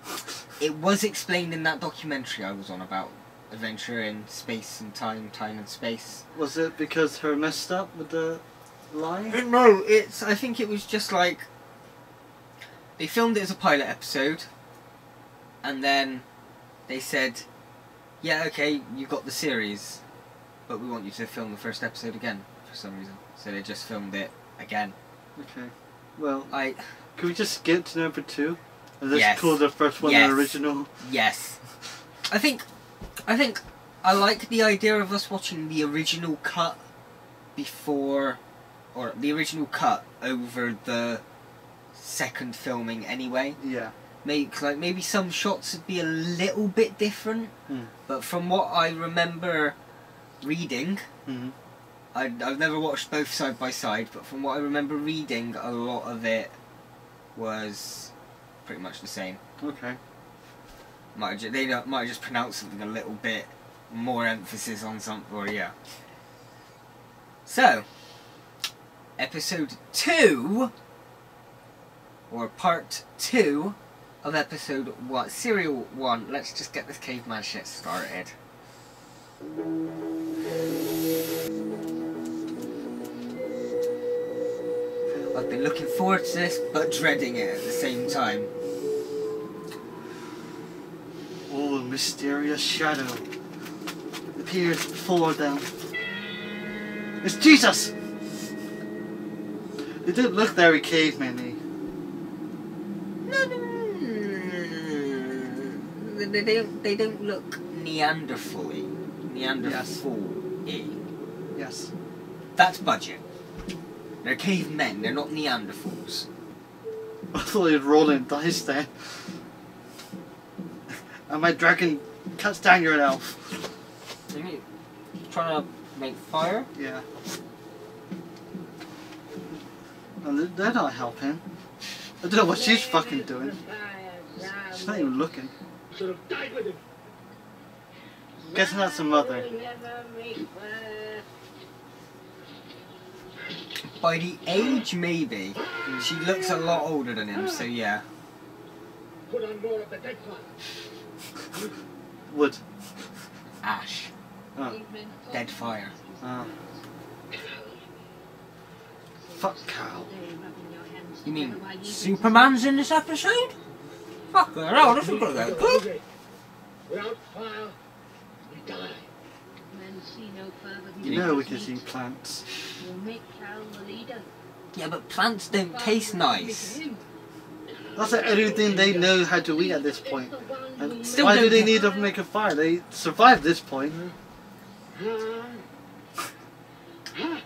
It was explained in that documentary I was on about adventure in space and time, time and space. Was it because her messed up with the line? Uh, no, it's. I think it was just like they filmed it as a pilot episode, and then they said, "Yeah, okay, you got the series, but we want you to film the first episode again for some reason." So they just filmed it again. Okay. Well, I can we just skip to number two? And let's Yes. call the first one Yes. the original. yes, I think, I think I like the idea of us watching the original cut before, or the original cut over the second filming anyway. Yeah. Maybe, like maybe some shots would be a little bit different, Hmm. but from what I remember reading, hmm I, I've never watched both side by side, but from what I remember reading, a lot of it was pretty much the same. Okay. Might have ju- they might have just pronounced something a little bit more emphasis on something, or yeah. So, episode two, or part two of episode one, serial one. Let's just get this caveman shit started. I've been looking forward to this, but dreading it at the same time. Oh, a mysterious shadow appears before them. It's Jesus! It didn't look very caveman-y. No, no, no, no, They, don't. They don't look Neanderthal-y. Neanderthal-y. Yes. That's budget. They're cavemen. They're not Neanderthals. I thought he was rolling dice there. and my dragon cuts down your elf. Are you trying to make fire? Yeah. And they're- they're not helping. I don't know what she's fucking doing. She's not even looking. Should have died with him. Guessing that's the mother. By the age, maybe. She looks a lot older than him, so yeah. Put on more of the dead fire. Wood. Ash. Oh. Dead fire. oh. Fuck Kal. You mean Superman's in this episode? Fuck her, oh, this is gonna go. Without fire, We die. Men see no further than You know we just can see plants. We'll make Carol the leader. Yeah, but plants don't taste nice. That's the only thing they know how to eat at this point. And Still why do they need to make a fire? They survived this point.